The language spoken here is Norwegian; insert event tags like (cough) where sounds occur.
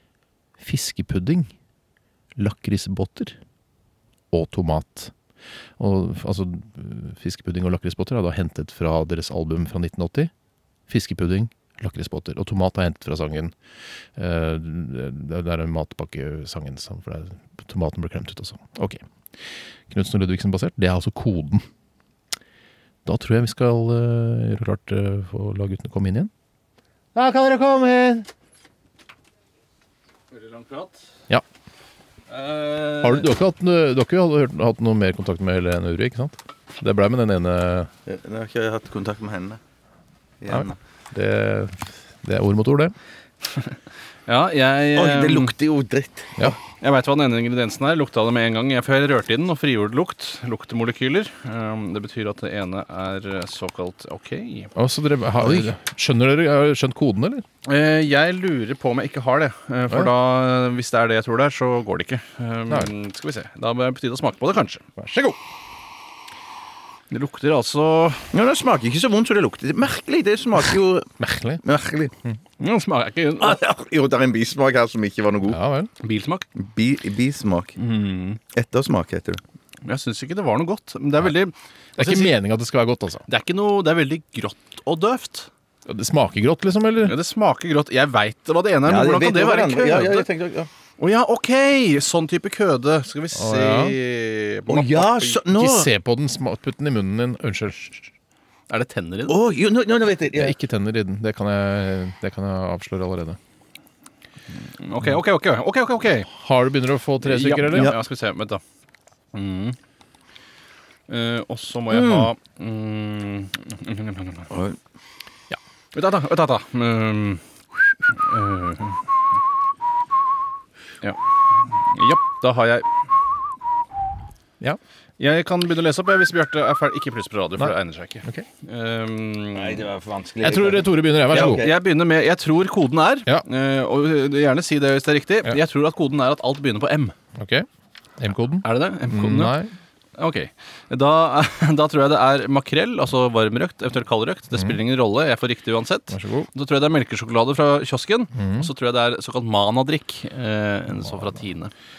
fiskepudding, lakrisbotter og tomat. Og altså Fiskepudding og lakrisbotter er da hentet fra deres album fra 1980. Fiskepudding, lakrisbotter. Og tomat er hentet fra sangen. Eh, Det det er en matpakkesangen, sånn, for det er, tomaten ble klemt ut også. Ok. Knutsen og Ludvigsen basert. Det er altså koden. Da tror jeg vi skal eh, gjøre klart eh, for å la guttene komme inn igjen. Da kan dere komme inn! Veldig lang prat. Ja. Eh, Har du, du har ikke, hatt, du har ikke hatt, hatt noe mer kontakt med Helene Uri, ikke sant? Det blei med den ene Jeg Eh, har ikke hatt kontakt med henne. Igjen. Det, det er ord mot ord, det. Ja, jeg Oi, det eh, lukter jo dritt. Jeg veit hva den ene ingrediensen er. Lukta det med en gang. Jeg før jeg rørte i den og frigjorde lukt. Luktmolekyler. Um, Det betyr at det ene er eh, såkalt OK. Og så dere, har, skjønner dere har dere skjønt koden, eller? Eh, Jeg lurer på om jeg ikke har det. eh, For Å, ja. da, eh, hvis det er det jeg tror det er, så går det ikke. Um, Nei. Skal vi se. Da bør det på tide å smake på det, kanskje. Vær så god. Det lukter altså Ja, det smaker ikke så vondt som det lukter. Det er Merkelig. Det smaker jo Merkelig. Merkelig. mm, smaker ikke Ah, ja. Jo, det er en bismak her som ikke var noe god. Ja vel. Bilsmak. Bi, bismak. Mm. Ettersmak heter det. Jeg syns ikke det var noe godt. Men det er veldig Det er ikke meninga at det skal være godt, altså. Det er ikke noe Det er veldig grått og døvt. Ja, Det smaker grått, liksom? eller? Ja, det smaker grått. Jeg veit hva det ene er, men hvordan vet kan det du være hvordan- køde? Ja, Å ja, ja, jeg tenkte, ja. OK! Sånn type køde. Skal vi se Å ja, så, nå Ikke se på den, sma- putt den i munnen din. Unnskyld. Er det tenner i det? Å, jo, nå, nå, nå vet jeg. Det Ja. er ikke tenner i den. Det kan jeg, det kan jeg avsløre allerede. OK, OK, OK. ok, ok, ok Har du begynner å få tre stykker, ja, eller? Ja, ja, skal vi se. Vent, da. Mm. Eh, og så må jeg ha mm. Ja. Vent, da, da. Vent, da, da. Mm. Eh. Ja. Ja, da har jeg Ja. Jeg kan begynne å lese opp jeg, hvis Bjarte er ferdig. Ikke pluss på radio, for Nei. det egner seg ikke. Ok. Um, det var for vanskelig. Jeg tror Tore begynner. jeg. Vær så god. Jeg begynner med Jeg tror koden er Ja. eh, Og gjerne si det hvis det er riktig. Ja. Jeg tror at koden er at alt begynner på M. Ok, M-koden? Er det det? M-koden, ja. Nei. Ok, da, (laughs) da tror jeg det er makrell, altså varmrøkt, eventuelt kaldrøkt. Det spiller ingen rolle, jeg får riktig uansett. Mm. Vær så god. Mm. Så tror jeg det er melkesjokolade fra kiosken, og så tror jeg det er såkalt manadrikk, eh, en sånn fra Tine.